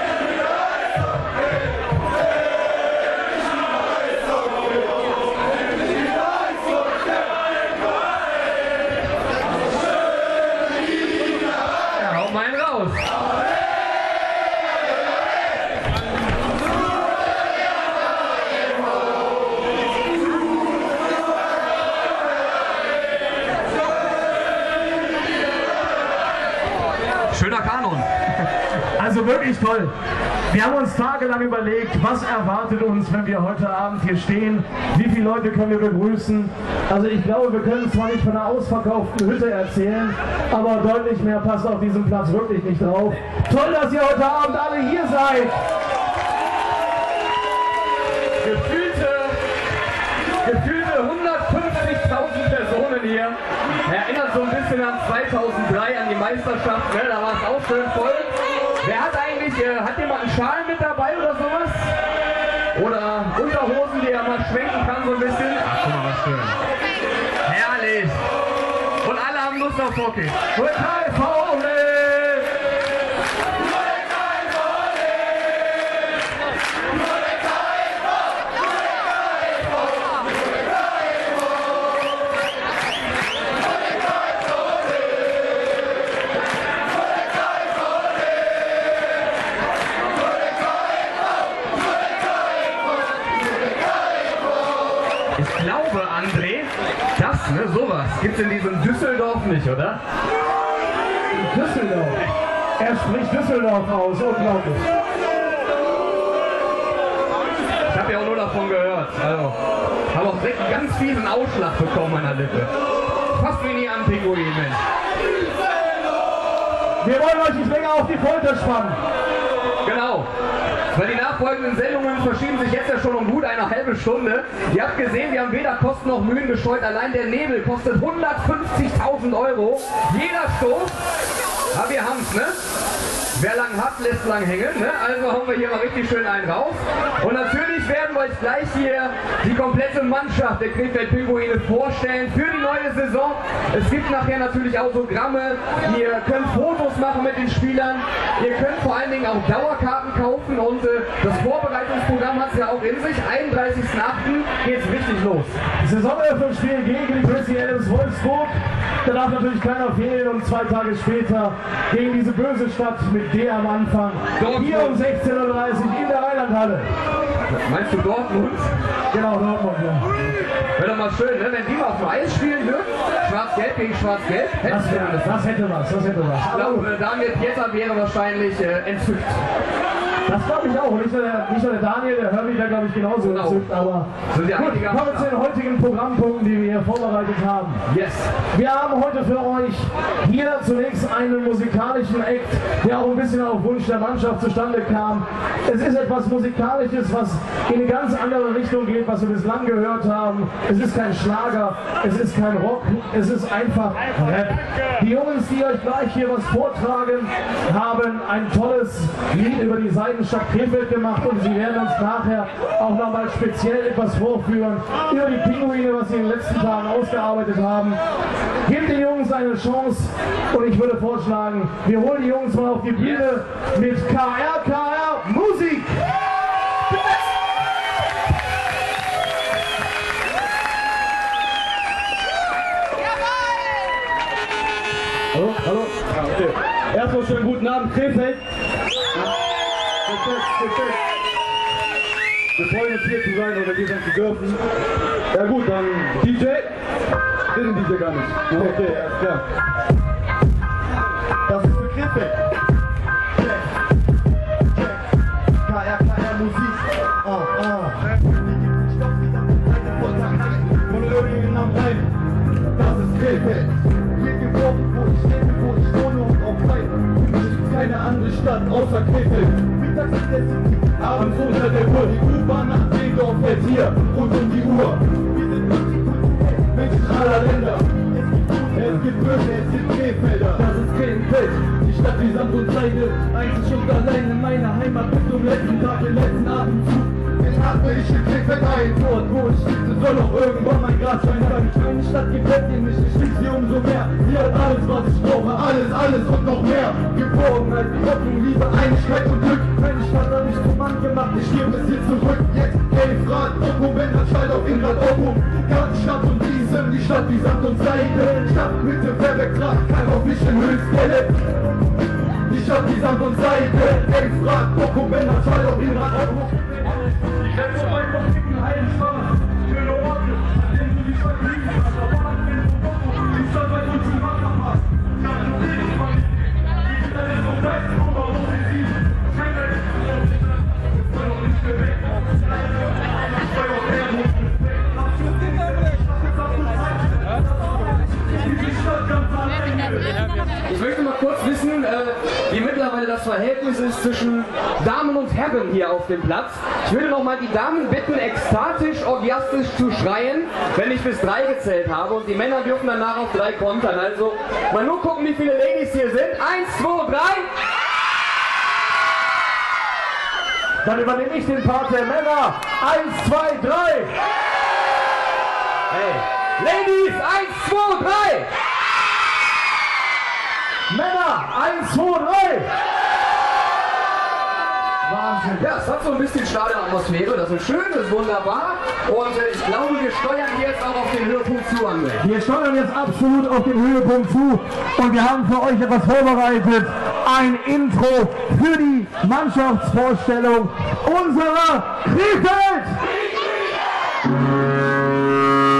Also wirklich toll. Wir haben uns tagelang überlegt, was erwartet uns, wenn wir heute Abend hier stehen. Wie viele Leute können wir begrüßen? Also ich glaube, wir können zwar nicht von einer ausverkauften Hütte erzählen, aber deutlich mehr passt auf diesem Platz wirklich nicht drauf. Toll, dass ihr heute Abend alle hier seid. gefühlte, gefühlte 150.000 Personen hier. Erinnert so ein bisschen an 2003, an die Meisterschaft. Ne? Da war es auch schön voll. Eigentlich, äh, hat jemand einen Schal mit dabei oder sowas? Oder Unterhosen, die er mal schwenken kann so ein bisschen? Ach, guck mal, was schön. Herrlich. Und alle haben Lust auf Hockey. Total faul! Düsseldorf. Er spricht Düsseldorf aus. Unglaublich. Ich habe ja auch nur davon gehört. Also, habe auch direkt einen ganz fiesen Ausschlag bekommen an der Lippe. Fast wie nie an Pinguin, Mensch. Wir wollen euch nicht länger auf die Folter spannen. Genau. Weil die nachfolgenden Sendungen verschieben sich jetzt ja schon um gut eine halbe Stunde. Ihr habt gesehen, wir haben weder Kosten noch Mühen gescheut. Allein der Nebel kostet 150.000 Euro. Jeder Stoß. Aber wir haben's, ne? Wer lang hat, lässt lang hängen. Ne? Also hauen wir hier mal richtig schön einen rauf. Und natürlich werden wir euch gleich hier die komplette Mannschaft der Krefeld Pinguine vorstellen für die neue Saison. Es gibt nachher natürlich Autogramme. Ihr könnt Fotos machen mit den Spielern. Ihr könnt vor allen Dingen auch Dauerkarten kaufen. Und äh, das Vorbereitungsprogramm hat es ja auch in sich. 31.08. geht es richtig los. Saisoneröffnungsspiel gegen die Chrissy Adams Wolfsburg. Da darf natürlich keiner fehlen und zwei Tage später gegen diese böse Stadt mit D am Anfang. Dortmund. Hier um 16.30 Uhr in der Rheinlandhalle. Meinst du Dortmund? Genau, Dortmund, ja. Wäre doch mal schön, ne? wenn die mal auf dem Eis spielen würden. Schwarz-Gelb gegen Schwarz-Gelb. Hätten Das, wär, das hätte was, das hätte was. Ich glaube, Daniel Pieter wäre wahrscheinlich äh, entzückt. Glaube ich auch. Nicht nur der, nicht nur der Daniel, der Herbie wäre, glaube ich, genauso Genau. entzückt. Aber ja gut, kommen wir zu den heutigen Programmpunkten, die wir hier vorbereitet haben. Yes. Wir haben heute für euch hier zunächst einen musikalischen Act, der auch ein bisschen auf Wunsch der Mannschaft zustande kam. Es ist etwas Musikalisches, was in eine ganz andere Richtung geht, was wir bislang gehört haben. Es ist kein Schlager, es ist kein Rock, es ist einfach Rap. Die Jungs, die euch gleich hier was vortragen, haben ein tolles Lied über die Seidenstadt Krefeld gemacht und sie werden uns nachher auch nochmal speziell etwas vorführen über die Pinguine, was sie in den letzten Tagen ausgearbeitet haben. Gebt den Jungs eine Chance und ich würde vorschlagen, wir holen die Jungs mal auf die Bühne mit KRKR Musik. Hallo, hallo. Ah, okay. Erstmal schönen guten Abend, Krefeld. Perfekt, perfekt. Wir freuen uns hier zu sein oder hier sein zu dürfen. Ja gut, dann DJ. Den DJ gar nicht. Okay, alles klar. Das ist. KRKR Musik. Ah, ah. Hier geboren, wo ich lebe, wo ich wohne und auch bleibe. Es gibt keine andere Stadt außer Krefeld. Abends unter der Uhr. Die U-Bahn nach Seedorf fährt hier rund um die Uhr. Wir sind Menschen aller Länder. Es gibt Böse, es gibt Krefelder. Das ist Krefeld, die Stadt wie Sand und Seide. Einzig und allein in meiner Heimat bis zum letzten Tag, den letzten Atemzug. Atme ich in Krefeld ein. Dort, wo ich sitze, soll auch irgendwann mein Grabstein sein. Meine Stadt gefällt mir nicht, ich liebe sie umso mehr. Sie hat alles, was ich brauche, alles, alles und noch mehr. Geborgenheit, Hoffnung, Liebe, Einigkeit und Glück. Meine Stadt hat mich zum Mann gemacht, ich gebe es hier zurück. Jetzt, Oko, wenn das Schalt auf Inrad, Oko. Ganz Stadt und Wiesem, die Stadt wie Sand und Seide. Stadtmitte, Werbekraft, kein auf mich in Höchstquelle. Die Stadt wie Sand und. Elfrad, Oko, wenn das Schalt auf Inrad, Oko. Ich setze euch noch dicken heilen Ich möchte mal kurz wissen, äh, wie mittlerweile das Verhältnis ist zwischen Damen und Herren hier auf dem Platz. Ich würde noch mal die Damen bitten, ekstatisch, orgiastisch zu schreien, wenn ich bis drei gezählt habe. Und die Männer dürfen danach auf drei kontern. Also mal nur gucken, wie viele Ladies hier sind. Eins, zwei, drei. Dann übernehme ich den Part der Männer. Eins, zwei, drei. Hey. Ladies, eins, zwei, drei. Männer, eins, zwei, drei. Wahnsinn. Ja, es hat so ein bisschen Stadionatmosphäre. Das ist schön, das ist wunderbar. Und äh, ich glaube, wir steuern jetzt auch auf den Höhepunkt zu, André. Wir steuern jetzt absolut auf den Höhepunkt zu und wir haben für euch etwas vorbereitet. Ein Intro für die Mannschaftsvorstellung unserer Krefeld.